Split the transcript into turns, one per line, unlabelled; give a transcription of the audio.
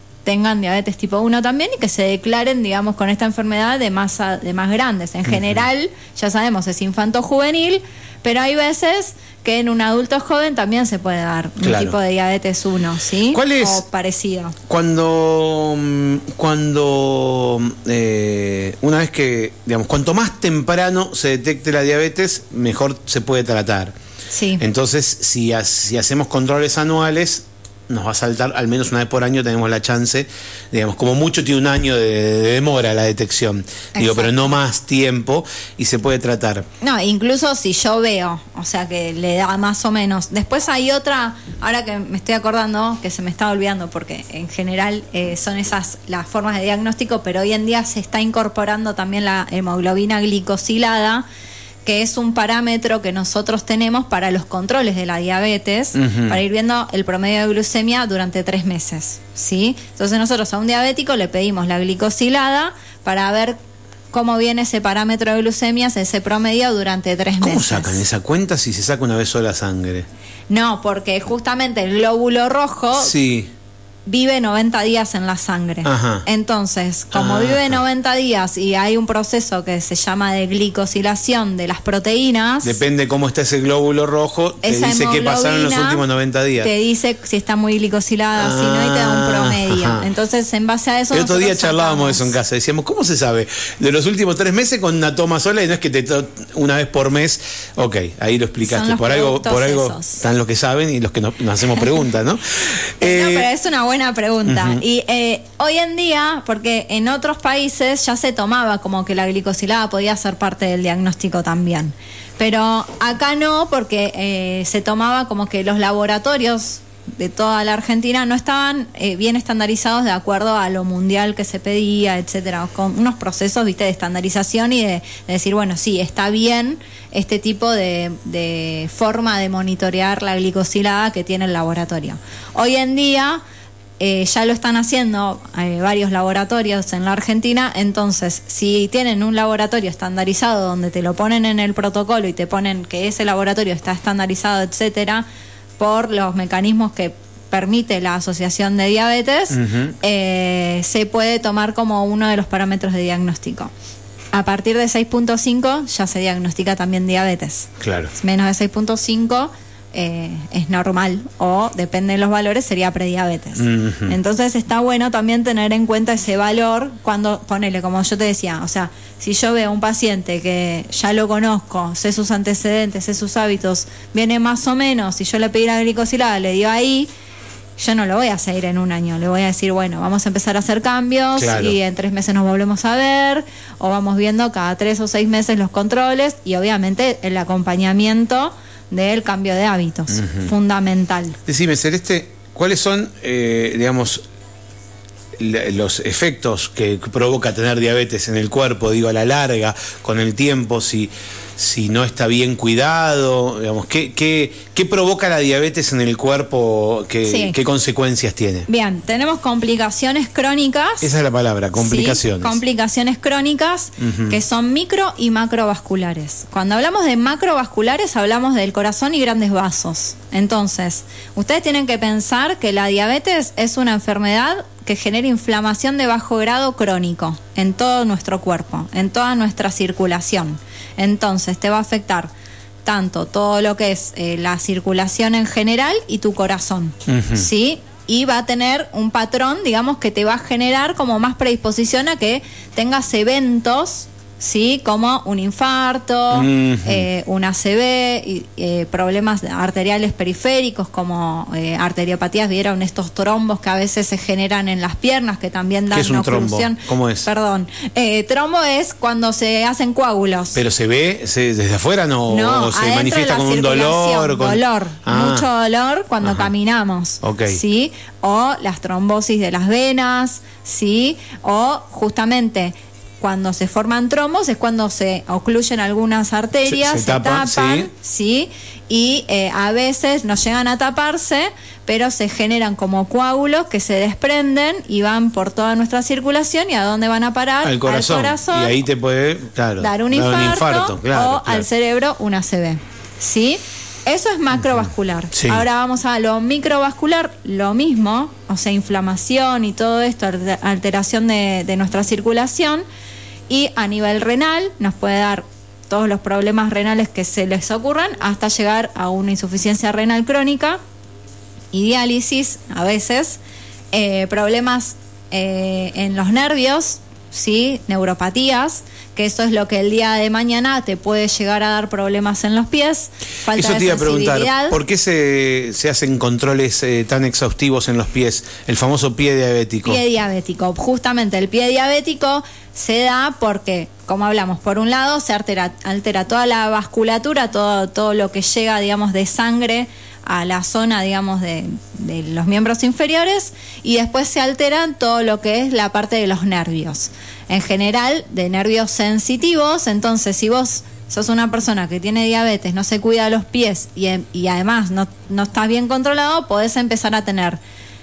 tengan diabetes tipo 1 también y que se declaren, digamos, con esta enfermedad de más, a- de más grandes. En general, ya sabemos, es infanto juvenil, pero hay veces que en un adulto joven también se puede dar un tipo de diabetes 1, ¿sí?
¿Cuál es?
O parecido.
Cuando, mm, cuando eh, una vez que, digamos, cuanto más temprano se detecte la diabetes, mejor se puede tratar.
Sí.
Entonces, si, ha- si hacemos controles anuales, nos va a saltar al menos una vez por año, tenemos la chance, digamos, como mucho tiene un año de, de demora la detección, digo, pero no más tiempo y se puede tratar.
No, incluso si yo veo, o sea que le da más o menos. Después hay otra, ahora que me estoy acordando, que se me estaba olvidando, porque en general eh, son esas las formas de diagnóstico, pero hoy en día se está incorporando también la hemoglobina glicosilada, que es un parámetro que nosotros tenemos para los controles de la diabetes, para ir viendo el promedio de glucemia durante tres meses, ¿sí? Entonces nosotros a un diabético le pedimos la glicosilada para ver cómo viene ese parámetro de glucemias, ese promedio durante tres
¿Cómo
meses.
sacan esa cuenta si se saca una vez sola sangre?
No, porque justamente el glóbulo rojo
Sí.
Vive 90 días en la sangre.
Ajá.
Entonces, como
Ajá.
vive 90 días y hay un proceso que se llama de glicosilación de las proteínas,
Depende cómo está ese glóbulo rojo, te dice qué pasaron en los últimos 90 días.
Te dice si está muy glicosilada, si no, y te da un
Ah,
promedio.
ajá.
Entonces, en base a eso.
El otro día charlábamos eso en casa. Decíamos, ¿cómo se sabe? De los últimos tres meses con una toma sola y no es que te una vez por mes. Ok, ahí lo explicaste. Por algo, por algo
esos.
están los que saben y los que no, nos hacemos preguntas, ¿no?
Eh,
Eh,
no, pero es una buena pregunta. Y eh, hoy en día, porque en otros países ya se tomaba como que la glicosilada podía ser parte del diagnóstico también. Pero acá no, porque eh, se tomaba como que los laboratorios de toda la Argentina no estaban eh, bien estandarizados de acuerdo a lo mundial que se pedía, etcétera, con unos procesos, viste, de estandarización y de, de decir, bueno, sí, está bien este tipo de, de forma de monitorear la glicosilada que tiene el laboratorio. Hoy en día eh, ya lo están haciendo eh, varios laboratorios en la Argentina, entonces si tienen un laboratorio estandarizado donde te lo ponen en el protocolo y te ponen que ese laboratorio está estandarizado, etcétera, por los mecanismos que permite la asociación de diabetes, eh, se puede tomar como uno de los parámetros de diagnóstico. A partir de 6.5 ya se diagnostica también diabetes
Claro.
menos de 6.5 eh, es normal o depende de los valores sería prediabetes. Entonces está bueno también tener en cuenta ese valor cuando ponele, como yo te decía, o sea, si yo veo un paciente que ya lo conozco, sé sus antecedentes, sé sus hábitos, viene más o menos, si yo le pedí la glicosilada, le dio ahí, yo no lo voy a seguir en un año, le voy a decir, bueno, vamos a empezar a hacer cambios
Claro.
y en tres meses nos volvemos a ver, o vamos viendo cada tres o seis meses los controles y obviamente el acompañamiento del cambio de hábitos, fundamental.
Decime, Celeste, ¿cuáles son, eh, digamos, los efectos que provoca tener diabetes en el cuerpo, digo, a la larga, con el tiempo, si, si no está bien cuidado, digamos, ¿qué, qué, qué provoca la diabetes en el cuerpo? ¿Qué,
Sí.
qué consecuencias tiene?
Bien, tenemos complicaciones crónicas.
Esa es la palabra, complicaciones.
Sí, complicaciones crónicas que son micro y macrovasculares. Cuando hablamos de macrovasculares hablamos del corazón y grandes vasos. Entonces, ustedes tienen que pensar que la diabetes es una enfermedad que genera inflamación de bajo grado crónico en todo nuestro cuerpo, en toda nuestra circulación. Entonces, te va a afectar tanto todo lo que es eh, la circulación en general y tu corazón. ¿Sí? Y va a tener un patrón, digamos, que te va a generar como más predisposición a que tengas eventos, ¿sí? Como un infarto,
Ujú.
eh, un ACV, y, eh, problemas arteriales periféricos como eh, arteriopatías, vieron estos trombos que a veces se generan en las piernas, que también dan
¿Qué es un
una
trombo?
oclusión.
¿Cómo es?
Perdón. Eh, trombo es cuando se hacen coágulos.
¿Pero se ve se- desde afuera no,
No,
o se manifiesta con un dolor? Con...
dolor,
Ah,
mucho dolor cuando
Ajá.
caminamos,
Ok.
¿sí? O las trombosis de las venas, ¿sí? O justamente cuando se forman trombos es cuando se ocluyen algunas arterias,
Se-
se,
se tapan,
tapan, ¿sí? Y eh, a veces no llegan a taparse, pero se generan como coágulos que se desprenden y van por toda nuestra circulación y a dónde van a parar
Al corazón. Y ahí te puede claro,
dar un infarto,
claro,
o
claro.
al cerebro un ACV. ¿Sí? Eso es macrovascular.
Sí.
Ahora vamos a lo microvascular, lo mismo, o sea, inflamación y todo esto, alter- alteración de, de nuestra circulación. Y a nivel renal nos puede dar todos los problemas renales que se les ocurran hasta llegar a una insuficiencia renal crónica y diálisis a veces, eh, problemas eh, en los nervios, ¿sí? neuropatías, que eso es lo que el día de mañana te puede llegar a dar problemas en los pies, falta
Eso te iba a preguntar. ¿por qué se, se hacen controles eh, tan exhaustivos en los pies? El famoso pie diabético.
Pie diabético. Justamente el pie diabético se da porque, como hablamos, por un lado se altera, altera toda la vasculatura, todo, todo lo que llega, digamos, de sangre a la zona, digamos, de, de los miembros inferiores y después se alteran todo lo que es la parte de los nervios. En general, de nervios sensitivos, entonces si vos sos una persona que tiene diabetes, no se cuida los pies y, y además no, no estás bien controlado, podés empezar a tener